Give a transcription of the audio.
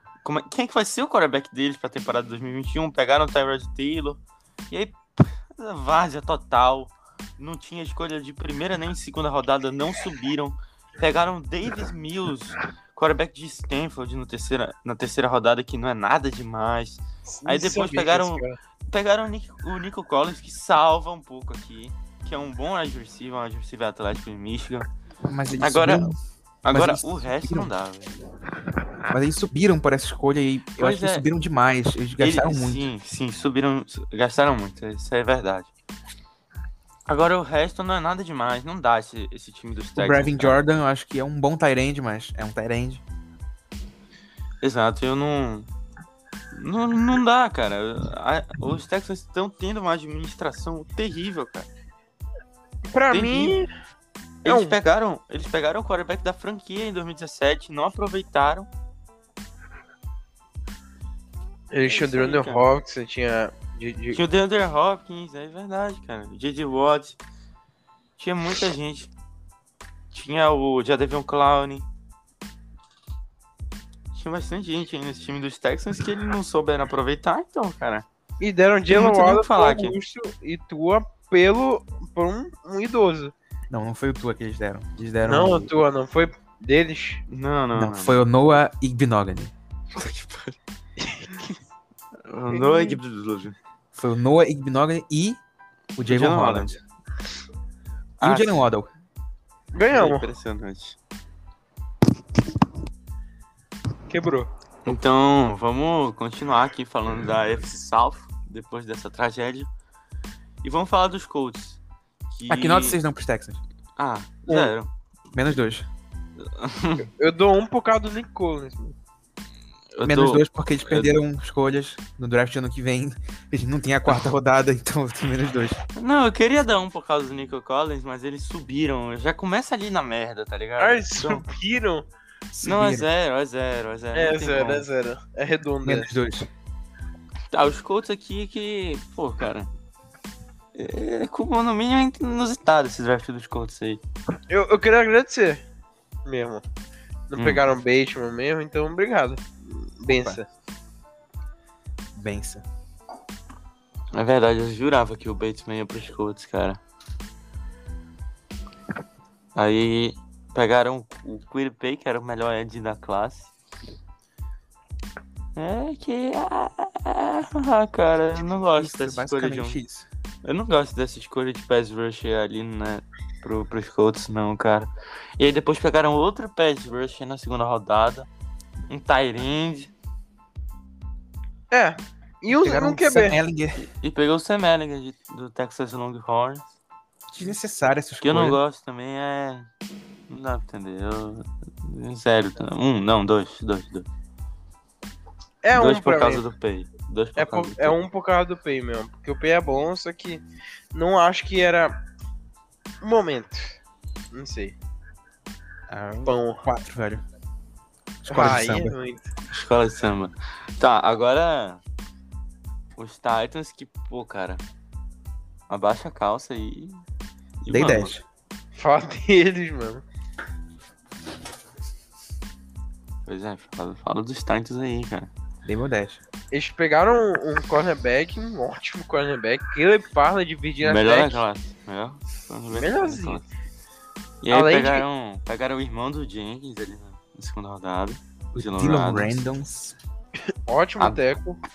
como é- quem é que vai ser o quarterback deles pra temporada 2021? Pegaram o Tyrod Taylor e aí várzea total. Não tinha escolha de primeira nem de segunda rodada, não subiram. Pegaram Davis Mills, quarterback de Stanford no terceira, na terceira rodada, que não é nada demais Aí Não depois sabia pegaram- desse cara. pegaram o Nick- o Nico Collins, que salva um pouco aqui, que é um bom adversivo, um adversivo atlético de Michigan. Mas eles Agora- subiram, Agora, eles o resto não dá, velho. mas eles subiram por essa escolha e eu Pois acho que eles é. subiram demais. Eles gastaram Ele- muito. Sim, sim, subiram, gastaram muito, isso é verdade. Agora o resto não é nada demais. Não dá esse, esse time dos O Texans. Brevin cara. Jordan, eu acho que é um bom Tyrande, mas é um Tyrande. Exato, eu não. Não, não dá, cara. A- os Texans estão tendo uma administração terrível, cara. Pra Entendi. mim, É Eles um- pegaram, eles pegaram o quarterback da franquia em 2017, não aproveitaram. eles tinham o É isso aí, Drandon cara. Hawks, você tinha. de- de- Tinha o DeAndre Hopkins, é verdade, cara. J.D. Watt. Tinha muita gente. Tinha o Jadevion um Clown. Tinha bastante gente aí nesse time dos Texans que eles não souberam aproveitar, então, cara. E deram muito Jalen nem o que Wallace, falar falar aqui. Augusto e Tua pelo por um, um idoso. Não, não foi o Tua que eles deram. Eles deram. um- um Não, o Tua, não foi deles. Não, não. Não, foi o Noah Igbinogne. o Noah Gibbs. Foi o Noah Igbinogne e o Jalen Jalen Holland. E Ah, o Jalen Waddle. Ganhamos. É Impressionante. Quebrou. Então, vamos continuar aqui falando da FC South, depois dessa tragédia. E vamos falar dos Colts. Que... Ah, que nota vocês dão pros Texans? Ah, zero. Menos dois. Eu dou um por causa do Nick Collins. Eu Menos dou- dois porque eles eu perderam escolhas no draft ano que vem. Eles não têm a quarta rodada, então eu tenho menos dois. Não, eu queria dar um por causa do Nico Collins, mas eles subiram. Já começa ali na merda, tá ligado? Ah, eles Então, subiram. Não, é Subiram. zero, é zero, é zero. É, não tem zero, como. é zero. É redondo. Menos dois. Tá, os Colts aqui que. Pô, cara. É como no mínimo é inusitado esse draft dos Colts aí. Eu, eu queria agradecer. Mesmo. Não Hum. pegaram Bateman mesmo, então obrigado. Bença. Benção. É verdade, eu jurava que o Bateman ia pros Colts, cara. Aí pegaram o Quirpay, que era o melhor Ed da classe. É que. Ah, cara, eu não gosto Isso, é dessa escolha de um. basicamente isso. Eu não gosto dessa escolha de pass rusher ali, né? Pro, pros Colts, não, cara. E aí depois pegaram outro pass rusher na segunda rodada. Um Tyrande. É. E um, Pegaram um o Sam QB. Ellinger. E pegou o Sam Ellinger de- do Texas Longhorns. Desnecessária essa O que eu escolha. não gosto também é. Não dá pra entender. Eu... Zero. Um, não, dois. Dois, dois. É dois um por pra causa mim. do Pay. Dois por É, causa por- do é Pay. um por causa do Pay mesmo. Porque o Pay é bom, só que não acho que era. Momento. Não sei. Ah, Bom. quatro, velho. Escola Ah, de aí samba. é muito. Escola de samba. Tá, agora. Os Titans que, pô, cara. Abaixa a calça e. e Dei vamos. 10. Fala deles, mano. Pois é, fala, fala dos Titans aí, cara. Dei meu 10. Eles pegaram um, um cornerback, um ótimo cornerback. Ele parla de Virginia Melhor da Tech. classe. Melhor. Melhorzinho. E aí Além de- pegaram, pegaram o irmão do Jenkins ali na na segunda rodada. O Dylan Dylan, Radons. Randons. Ótimo Ah. teco.